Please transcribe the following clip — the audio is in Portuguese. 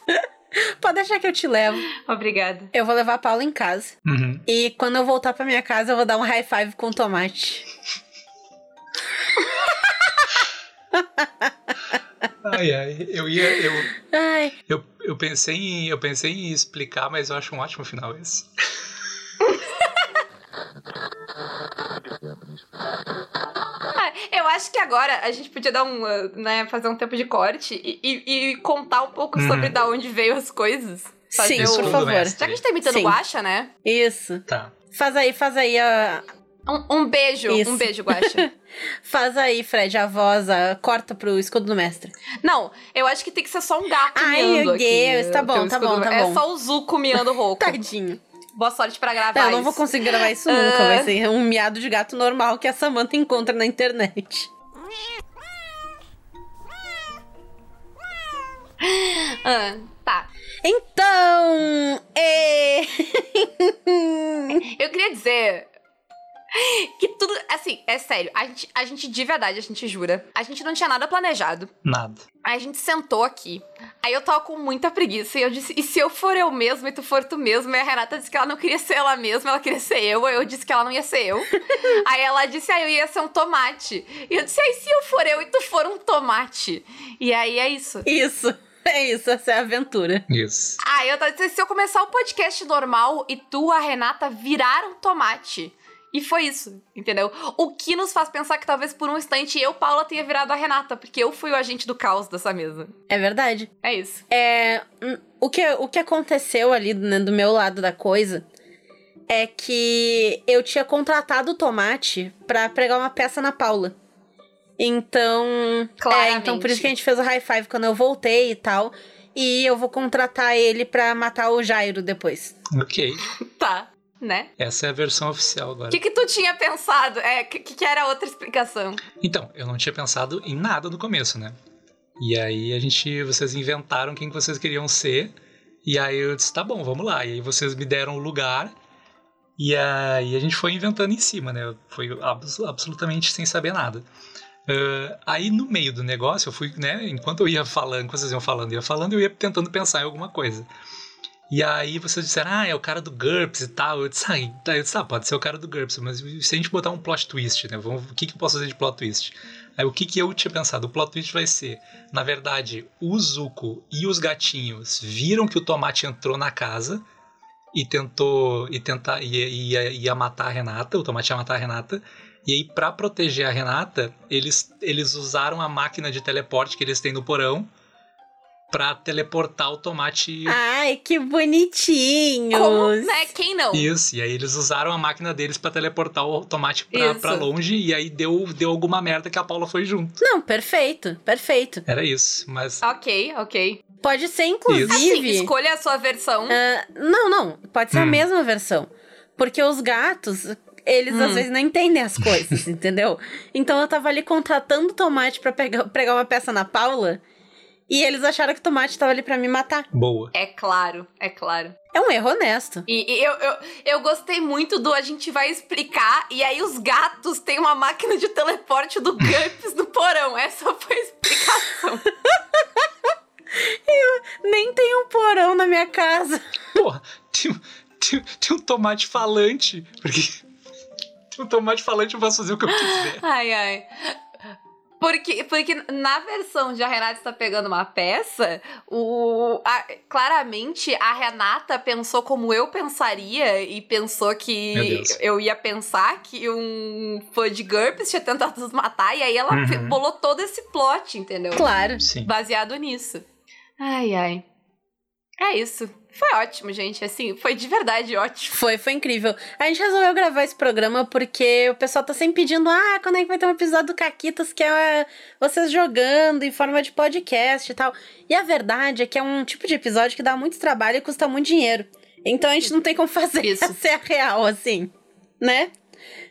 Pode deixar que eu te levo. Obrigada. Eu vou levar a Paula em casa. Uhum. E quando eu voltar pra minha casa, eu vou dar um high five com o tomate. Ai, ai. Eu ia. Eu, Ai, eu, eu, pensei em, eu pensei em explicar, mas eu acho um ótimo final esse. Ah, eu acho que agora a gente podia dar um, uh, né, fazer um tempo de corte e, e- e contar um pouco Uhum. sobre da onde veio as coisas. sim, Isso por tudo, favor. mestre. Já que a gente tá imitando Sim. Guaxa, né? Isso. Tá. Faz aí, faz aí a. Um, um beijo, Isso. um beijo, Guaxa. Faz aí, Fred, a voz, a- corta pro escudo do mestre. Não, eu acho que tem que ser só um gato Ai, miando meu aqui, Deus, tá o bom, teu tá escudo. bom, tá É bom. só o Zuko miando rouco. Tadinho. Boa sorte pra gravar Não, eu não isso. vou conseguir gravar isso nunca. Vai ser um miado de gato normal que a Samantha encontra na internet. Ah, tá. Então. É... Eu queria dizer que tudo... Assim, é sério, a gente, a gente de verdade, a gente jura, a gente não tinha nada planejado. Nada. Aí a gente sentou aqui. Aí eu tava com muita preguiça e eu disse: e se eu for eu mesma e tu for tu mesma? E a Renata disse que ela não queria ser ela mesma, ela queria ser eu. Aí eu disse que ela não ia ser eu. aí ela disse: ah, eu ia ser um tomate. E eu disse: aí se eu for eu e tu for um tomate? E aí é isso. Isso. É isso, essa é a aventura. Isso. Aí eu tava dizendo: se eu começar o podcast normal e tu, a Renata, virar um tomate. E foi isso, entendeu? O que nos faz pensar que talvez por um instante eu, Paula, tenha virado a Renata, porque eu fui o agente do caos dessa mesa. É verdade. É isso. É, hum, o, que, o que aconteceu ali né, do meu lado da coisa é que eu tinha contratado o Tomate pra pregar uma peça na Paula. Então. É, então por isso que a gente fez o high five quando eu voltei e tal. E eu vou contratar ele pra matar o Jairo depois. Ok. Tá, né? Essa é a versão oficial agora. O que, que tu tinha pensado? É, que, que era outra explicação? Então, eu não tinha pensado em nada no começo, né? E aí a gente. Vocês inventaram quem que vocês queriam ser. E aí eu disse, tá bom, vamos lá. E aí vocês me deram o lugar. E aí a gente foi inventando em cima, né? Foi abs- absolutamente sem saber nada. Ah, aí no meio do negócio, eu fui, né? Enquanto eu ia falando, enquanto vocês iam falando, ia falando, eu ia tentando pensar em alguma coisa. E aí vocês disseram, ah, é o cara do GURPS e tal. Eu disse, ah, então- eu disse, ah, pode ser o cara do GURPS, mas se a gente botar um plot twist, né? Vamos, o que, que eu posso fazer de plot twist? Aí o que, que eu tinha pensado? O plot twist vai ser, na verdade, o Zuko e os gatinhos viram que o Tomate entrou na casa e tentou. e tentar. ia, ia, ia matar a Renata, o Tomate ia matar a Renata. E aí, pra proteger a Renata, eles, eles usaram a máquina de teleporte que eles têm no porão pra teleportar o Tomate Ai, que bonitinhos. Como, né? Quem não? isso, e aí eles usaram a máquina deles pra teleportar o tomate pra, Isso. pra longe e aí deu, deu alguma merda que a Paula foi junto. Não, perfeito, perfeito. Era isso, mas Ok, ok. Pode ser, Assim, inclusive. escolha a sua versão. ah, não, não, pode ser a Hum. mesma versão. Porque os gatos, eles às Hum. vezes não entendem as coisas, entendeu? Então eu tava ali contratando o tomate pra pegar, pregar uma peça na Paula. E eles acharam que o tomate tava ali pra me matar. boa. É claro, é claro. É um erro honesto. E, e eu, eu, eu gostei muito do a gente vai explicar, e aí os gatos têm uma máquina de teleporte do GURPS no porão. Essa foi a explicação. Nem tem um porão na minha casa. Porra, tem, um- tem, um- tem um tomate falante, porque tem um tomate falante eu posso fazer o que eu quiser. Ai, ai. Porque, porque na versão de a Renata está pegando uma peça, o, a- claramente a Renata pensou como eu pensaria e pensou Meu que Deus. eu ia pensar que um fã de GURPS tinha tentado nos matar e aí ela Uhum. fe- bolou todo esse plot, entendeu? Claro. Sim. Baseado nisso. Ai, ai. É isso. Foi ótimo, gente. Assim, foi de verdade ótimo. Foi, foi incrível. A gente resolveu gravar esse programa porque o pessoal tá sempre pedindo: ah, quando é que vai ter um episódio do Caquitas que é vocês jogando em forma de podcast e tal. E a verdade é que é um tipo de episódio que dá muito trabalho e custa muito dinheiro. Então a gente não tem como fazer Isso. Essa é a real, assim. Né?